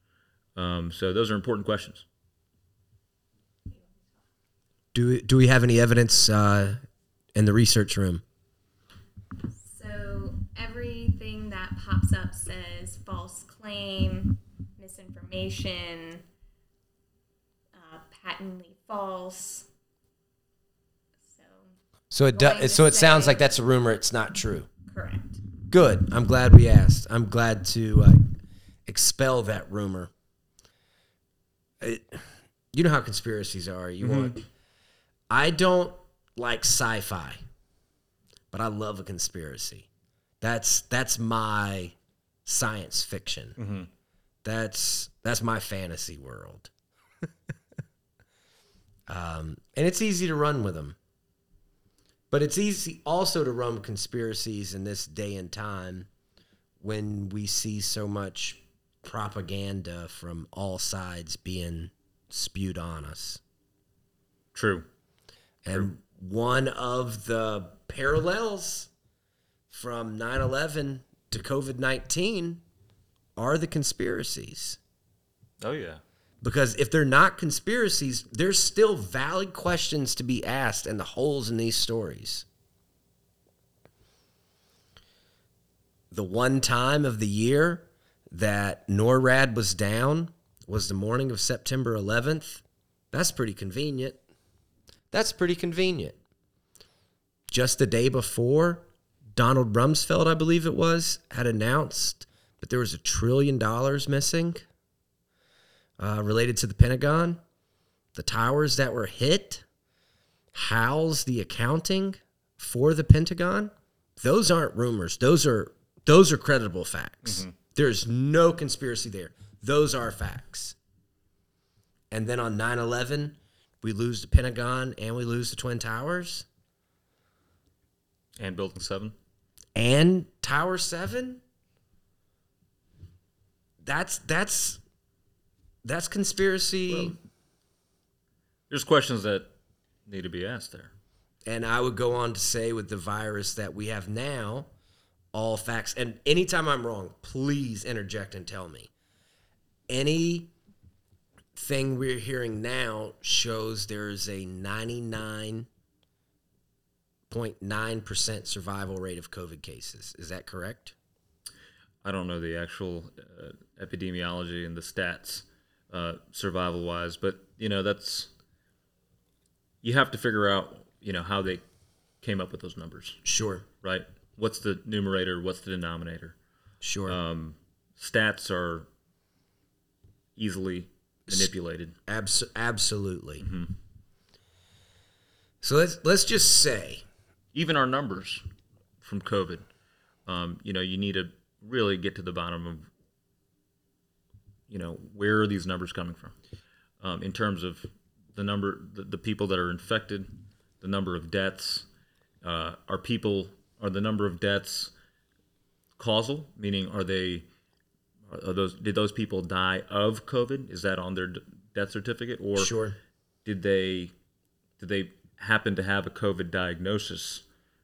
Um, so those are important questions. Do we, do we have any evidence uh, in the research room? So everything that pops up says false claim, misinformation, uh, patently false. So So it does. So it sounds like that's a rumor. It's not true. correct. Good. I'm glad we asked. I'm glad to uh, expel that rumor. It, you know how conspiracies are. You want. I don't like sci-fi, but I love a conspiracy. That's that's my science fiction. That's that's my fantasy world. um, and it's easy to run with them. But it's easy also to run conspiracies in this day and time when we see so much propaganda from all sides being spewed on us. True. And one of the parallels from 9 11 to COVID 19 are the conspiracies. Oh yeah. Because if they're not conspiracies, there's still valid questions to be asked and the holes in these stories. The one time of the year that NORAD was down was the morning of September 11th. That's pretty convenient. That's pretty convenient. Just the day before, Donald Rumsfeld, I believe it was, had announced that there was a trillion dollars missing uh, related to the Pentagon, the towers that were hit, how's the accounting for the Pentagon? Those aren't rumors. Those are those are credible facts. There's no conspiracy there. Those are facts. And then on 9/11, we lose the Pentagon and we lose the Twin Towers And Building Seven. and Tower 7. That's that's that's conspiracy. There's questions that need to be asked there. And I would go on to say with the virus that we have now, all facts. And anytime I'm wrong, please interject and tell me. Any thing we're hearing now shows there's a 99.9% survival rate of COVID cases. Is that correct? I don't know the actual uh, epidemiology and the stats, uh, survival wise, but you know that's you have to figure out you know how they came up with those numbers, Sure. right? What's the numerator? What's the denominator? Sure. Um, stats are easily manipulated. Abs- absolutely. So let's let's just say Even our numbers from COVID, um, you know, you need to really get to the bottom of you know where are these numbers coming from? Um, in terms of the number the, the people that are infected the number of deaths uh, are people are the number of deaths causal? Meaning are they are those did those people die of covid? Is that on their death certificate? Or sure. did they did they happen to have a covid diagnosis